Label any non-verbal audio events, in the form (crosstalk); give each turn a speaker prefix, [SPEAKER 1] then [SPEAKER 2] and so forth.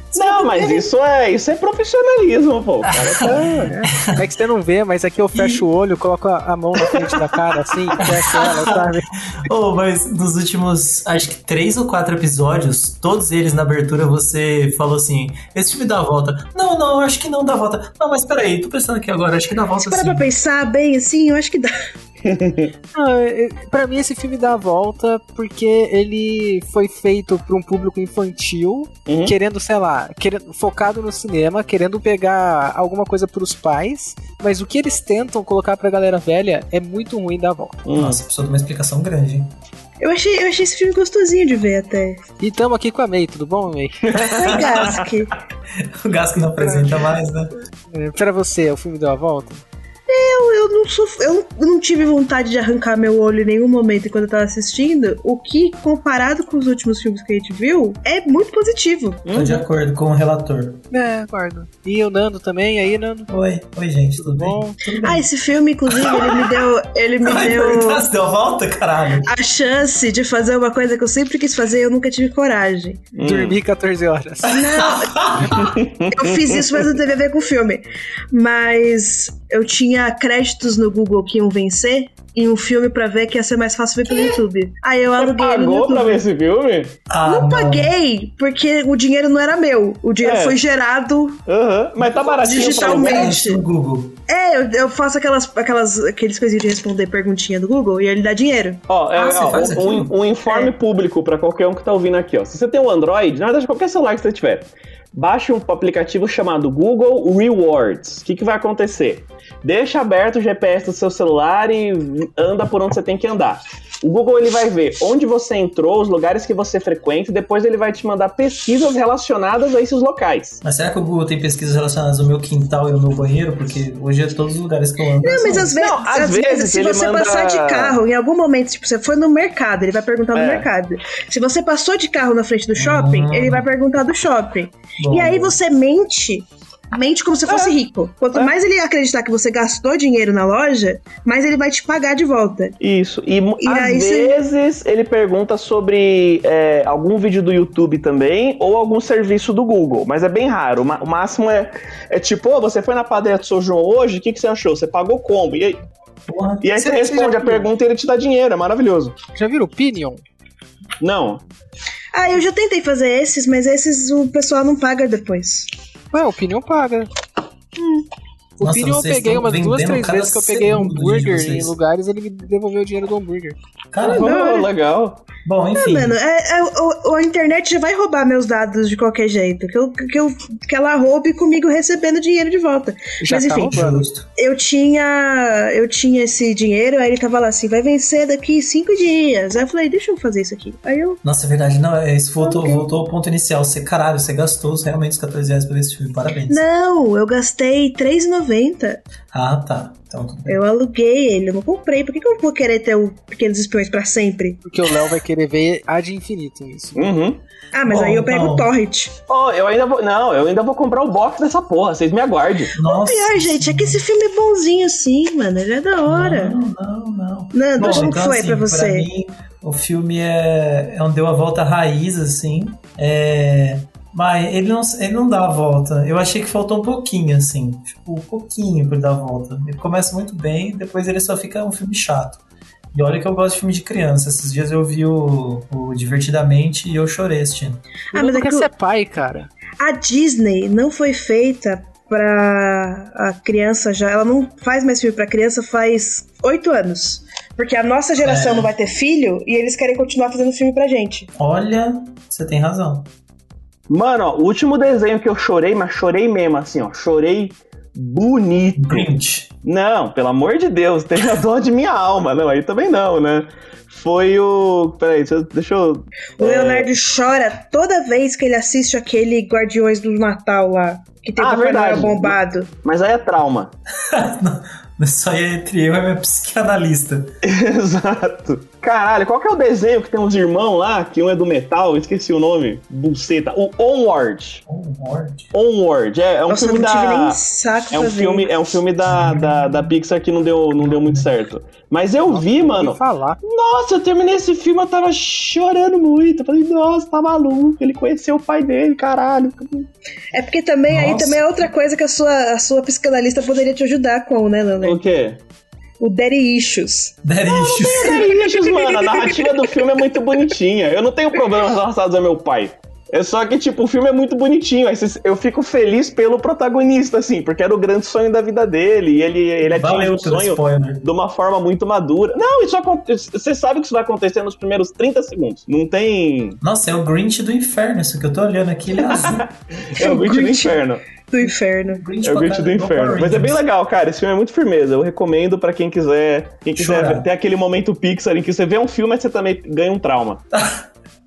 [SPEAKER 1] Não, mas isso é, isso é profissionalismo, pô. O cara tá-
[SPEAKER 2] É que você não vê, mas aqui eu fecho o olho, coloco a a mão na frente da cara assim,
[SPEAKER 3] (laughs)
[SPEAKER 2] fecho ela, sabe?
[SPEAKER 3] Oh, mas nos últimos, acho que três ou quatro episódios, todos eles na abertura você falou assim: esse filme dá a volta. Não, não, acho que não dá a volta. Não, mas peraí, tô pensando aqui agora, acho que dá a volta
[SPEAKER 4] Para
[SPEAKER 3] sim.
[SPEAKER 4] pra pensar bem assim, eu acho que dá.
[SPEAKER 2] Não, eu- Pra mim esse filme dá a volta porque ele foi feito pra um público infantil,
[SPEAKER 1] Uhum.
[SPEAKER 2] querendo, sei lá, querendo, focado no cinema, querendo pegar alguma coisa pros pais, mas o que eles tentam colocar pra galera velha é muito ruim da volta.
[SPEAKER 1] Hum.
[SPEAKER 3] Nossa, precisou de uma explicação grande, hein?
[SPEAKER 4] Eu achei, eu achei esse filme gostosinho de ver até.
[SPEAKER 2] E tamo aqui com a May, tudo bom, May?
[SPEAKER 4] Foi Gask.
[SPEAKER 3] O Gask não apresenta mais, né?
[SPEAKER 2] É, pra você, o filme deu a volta?
[SPEAKER 4] Eu, eu não sou. Eu não tive vontade de arrancar meu olho em nenhum momento enquanto eu tava assistindo. O que, comparado com os últimos filmes que a gente viu, é muito positivo.
[SPEAKER 3] Tô de acordo com o relator.
[SPEAKER 2] É, guarda. E o Nando também, aí, Nando?
[SPEAKER 3] Oi, oi, gente, tudo bem?
[SPEAKER 2] Bom,
[SPEAKER 4] Ah, esse filme, inclusive, ele me deu. Ele me
[SPEAKER 3] Hum. (laughs) Ai,
[SPEAKER 4] deu.
[SPEAKER 3] perguntar se deu a volta, caralho.
[SPEAKER 4] A chance de fazer uma coisa que eu sempre quis fazer e eu nunca tive coragem.
[SPEAKER 1] hum.
[SPEAKER 2] dormi 14 horas.
[SPEAKER 4] Eu fiz isso, mas não teve a ver com o filme. Mas eu tinha créditos no Google que iam vencer e um filme pra ver que ia ser mais fácil ver pelo YouTube. Aí eu
[SPEAKER 1] Você
[SPEAKER 4] aluguei ele no
[SPEAKER 1] pagou pra
[SPEAKER 4] YouTube.
[SPEAKER 1] ver esse filme?
[SPEAKER 3] Ah,
[SPEAKER 4] Não paguei, porque o dinheiro não era meu. O dinheiro
[SPEAKER 1] É.
[SPEAKER 4] foi gerado.
[SPEAKER 1] Aham, mas tá baratinho pra
[SPEAKER 4] Digitalmente.
[SPEAKER 1] alugar.
[SPEAKER 3] Digitalmente. No Google.
[SPEAKER 4] É, eu, eu faço aquelas, aquelas aqueles coisinhas de responder perguntinha do Google e ele dá dinheiro.
[SPEAKER 1] Ó, é,
[SPEAKER 3] Ah, você
[SPEAKER 1] ó,
[SPEAKER 3] faz
[SPEAKER 1] um- um,
[SPEAKER 3] aquilo?
[SPEAKER 1] um informe
[SPEAKER 4] É.
[SPEAKER 1] público pra qualquer um que tá ouvindo aqui, ó. Se você tem um Android, na verdade, qualquer celular que você tiver, baixe um aplicativo chamado Google Rewards. O que, que vai acontecer? Deixa aberto o GPS do seu celular e anda por onde você tem que andar. O Google ele vai ver onde você entrou, os lugares que você frequenta, e depois ele vai te mandar pesquisas relacionadas a esses locais.
[SPEAKER 3] Mas será que o Google tem pesquisas relacionadas ao meu quintal e ao meu banheiro? Porque hoje é todos os lugares que eu ando.
[SPEAKER 4] Não, Ah, mas
[SPEAKER 3] são-
[SPEAKER 4] às vezes,
[SPEAKER 1] Não, às
[SPEAKER 4] às vezes,
[SPEAKER 1] vezes
[SPEAKER 4] se
[SPEAKER 1] ele
[SPEAKER 4] você
[SPEAKER 1] manda-
[SPEAKER 4] passar de carro, em algum momento, tipo, você foi no mercado, ele vai perguntar no
[SPEAKER 1] É.
[SPEAKER 4] mercado. Se você passou de carro na frente do shopping,
[SPEAKER 3] Hum.
[SPEAKER 4] ele vai perguntar do shopping.
[SPEAKER 3] Bom,
[SPEAKER 4] E aí você mente. Mente como se fosse rico. Quanto
[SPEAKER 1] É.
[SPEAKER 4] mais ele acreditar que você gastou dinheiro na loja, mais ele vai te pagar de volta.
[SPEAKER 1] Isso. E, mu-
[SPEAKER 4] E
[SPEAKER 1] às
[SPEAKER 4] aí você-
[SPEAKER 1] vezes ele pergunta sobre é, algum vídeo do YouTube também ou algum serviço do Google, mas é bem raro. O ma- O máximo é, é tipo, "Ô, você foi na padaria do São João hoje? O que, que você achou? Você pagou como? E aí,
[SPEAKER 3] Porra.
[SPEAKER 1] e aí
[SPEAKER 2] Você-
[SPEAKER 1] você,
[SPEAKER 2] você
[SPEAKER 1] responde
[SPEAKER 2] já
[SPEAKER 1] a
[SPEAKER 2] viu?
[SPEAKER 1] pergunta e ele te dá dinheiro. É maravilhoso.
[SPEAKER 2] Já viram o Pinion?
[SPEAKER 1] Não.
[SPEAKER 4] Ah, eu já tentei fazer esses, mas esses o pessoal não paga depois.
[SPEAKER 2] Ué, o Pinion paga.
[SPEAKER 4] Hum.
[SPEAKER 2] O
[SPEAKER 3] Nossa,
[SPEAKER 2] Pinion eu
[SPEAKER 3] vocês
[SPEAKER 2] peguei
[SPEAKER 3] estão
[SPEAKER 2] umas duas,
[SPEAKER 3] vendendo
[SPEAKER 2] três
[SPEAKER 3] cada
[SPEAKER 2] vezes que eu peguei
[SPEAKER 3] segundo de
[SPEAKER 2] hambúrguer em
[SPEAKER 3] vocês.
[SPEAKER 2] lugares, ele me devolveu o dinheiro do hambúrguer.
[SPEAKER 3] Caralho.
[SPEAKER 1] Oh,
[SPEAKER 4] é.
[SPEAKER 1] legal.
[SPEAKER 3] Bom, enfim.
[SPEAKER 4] Mano, é- é- o, o- a internet já vai roubar meus dados de qualquer jeito. Que, eu, que, eu, que ela roube comigo recebendo dinheiro de volta.
[SPEAKER 2] Já
[SPEAKER 4] Mas
[SPEAKER 2] tá
[SPEAKER 4] enfim.
[SPEAKER 2] roubando.
[SPEAKER 3] Justo.
[SPEAKER 4] Eu tinha. Eu tinha esse dinheiro, aí ele tava lá assim, vai vencer daqui cinco dias. Aí eu falei, deixa eu fazer isso aqui. Aí eu.
[SPEAKER 3] Nossa, é verdade. Não, é, isso voltou,
[SPEAKER 4] Ok.
[SPEAKER 3] voltou ao ponto inicial. Você, caralho, você gastou os- realmente os 14 reais pra ver esse filme. Parabéns.
[SPEAKER 4] Não, eu gastei R$3,90.
[SPEAKER 3] Ah, tá. Então tudo bem.
[SPEAKER 4] Eu aluguei ele, eu não comprei. Por que, que eu vou querer ter o Pequenos Espiões pra sempre?
[SPEAKER 2] Porque o Léo vai querer ver a de infinito isso.
[SPEAKER 1] Uhum.
[SPEAKER 4] Ah, mas
[SPEAKER 3] Bom,
[SPEAKER 4] aí eu pego
[SPEAKER 3] então.
[SPEAKER 4] o Torrent.
[SPEAKER 1] Oh, eu ainda vou. Não, eu ainda vou comprar o box dessa porra. Vocês me aguardem.
[SPEAKER 3] Nossa.
[SPEAKER 4] Pior, gente, é que esse filme é bonzinho, sim, mano. Ele é da hora.
[SPEAKER 3] Não, não, não.
[SPEAKER 4] Nando,
[SPEAKER 3] Bom,
[SPEAKER 4] como que
[SPEAKER 3] então,
[SPEAKER 4] foi
[SPEAKER 3] assim,
[SPEAKER 4] pra você?
[SPEAKER 3] mim, o filme é, é um deu a volta raiz, assim. É, mas ele não, ele não dá a volta. Eu achei que faltou um pouquinho, assim. Tipo, um pouquinho pra ele dar a volta. Ele começa muito bem, depois ele só fica um filme chato. E olha que eu gosto de filme de criança. Esses dias eu vi o, o Divertidamente e eu chorei assistindo.
[SPEAKER 4] Ah,
[SPEAKER 2] Ah, mas
[SPEAKER 4] mas é
[SPEAKER 2] quer
[SPEAKER 4] que o-
[SPEAKER 2] ser pai, cara.
[SPEAKER 4] A Disney não foi feita pra a criança já. Ela não faz mais filme pra criança faz oito anos. Porque a nossa geração
[SPEAKER 3] É.
[SPEAKER 4] não vai ter filho e eles querem continuar fazendo filme pra gente.
[SPEAKER 3] Olha, você tem razão.
[SPEAKER 1] Mano, ó, o último desenho que eu chorei, mas chorei mesmo, assim, ó. Chorei bonito.
[SPEAKER 3] Grinch. (laughs)
[SPEAKER 1] Não, pelo amor de Deus, tenha dó de minha alma. Não, aí também não, né? Foi o. Peraí, deixa eu. Deixa eu
[SPEAKER 4] O
[SPEAKER 1] É.
[SPEAKER 4] Leonardo chora toda vez que ele assiste aquele Guardiões do Natal lá. Que tem
[SPEAKER 1] Ah,
[SPEAKER 4] o Papai Noel
[SPEAKER 1] verdade.
[SPEAKER 4] bombado.
[SPEAKER 1] Mas aí é trauma. (laughs)
[SPEAKER 3] Mas só é entre eu e minha psicanalista.
[SPEAKER 1] Exato. Caralho, qual que é o desenho que tem uns irmãos lá, que um é do metal, eu esqueci o nome, buceta. O Onward.
[SPEAKER 3] Oh, Lorde.
[SPEAKER 1] Onward, é, é um
[SPEAKER 4] Nossa, eu
[SPEAKER 1] filme
[SPEAKER 4] não tive
[SPEAKER 1] da...
[SPEAKER 4] nem saco
[SPEAKER 1] É um
[SPEAKER 4] pra ver.
[SPEAKER 1] filme, é um filme da, da, da Pixar que não deu, não deu muito certo. Mas eu vi,
[SPEAKER 2] Não
[SPEAKER 1] mano.
[SPEAKER 2] falar.
[SPEAKER 1] Nossa, eu terminei esse filme, eu tava chorando muito. Eu falei, nossa, tá maluco. Ele conheceu o pai dele, caralho.
[SPEAKER 4] É porque também aí
[SPEAKER 3] Nossa.
[SPEAKER 4] também é outra coisa que a sua, a sua psicanalista poderia te ajudar com, né,
[SPEAKER 1] O
[SPEAKER 4] Leonardo?
[SPEAKER 1] quê?
[SPEAKER 4] O Daddy Issues.
[SPEAKER 3] Daddy issues.
[SPEAKER 1] Bichos, mano, a narrativa do filme é muito bonitinha. Eu não tenho problemas relacionados ao meu pai. É só que, tipo, o filme é muito bonitinho. Aí cês- Eu fico feliz pelo protagonista, assim, porque era o grande sonho da vida dele. E ele, ele atingiu
[SPEAKER 3] Valeu
[SPEAKER 1] o
[SPEAKER 3] pelo
[SPEAKER 1] sonho
[SPEAKER 3] spoiler.
[SPEAKER 1] de uma forma muito madura. Não, isso acontece. Você sabe que isso vai acontecer nos primeiros 30 segundos. Não tem.
[SPEAKER 3] Nossa, é o Grinch do inferno, isso que eu tô olhando aqui, ele é
[SPEAKER 1] (laughs)
[SPEAKER 3] azul.
[SPEAKER 1] É o Grinch do
[SPEAKER 4] Grinch.
[SPEAKER 1] Inferno.
[SPEAKER 4] Do inferno.
[SPEAKER 3] Grinch
[SPEAKER 1] É o
[SPEAKER 3] pra
[SPEAKER 1] Grinch do
[SPEAKER 3] caralho, igual
[SPEAKER 1] Inferno.
[SPEAKER 3] Power
[SPEAKER 1] Mas é bem
[SPEAKER 3] Rangers.
[SPEAKER 1] legal, cara. Esse filme é muito firmeza. Eu recomendo pra quem quiser. Quem quiser
[SPEAKER 3] Chorar.
[SPEAKER 1] ter aquele momento Pixar em que você vê um filme, mas você também ganha um trauma.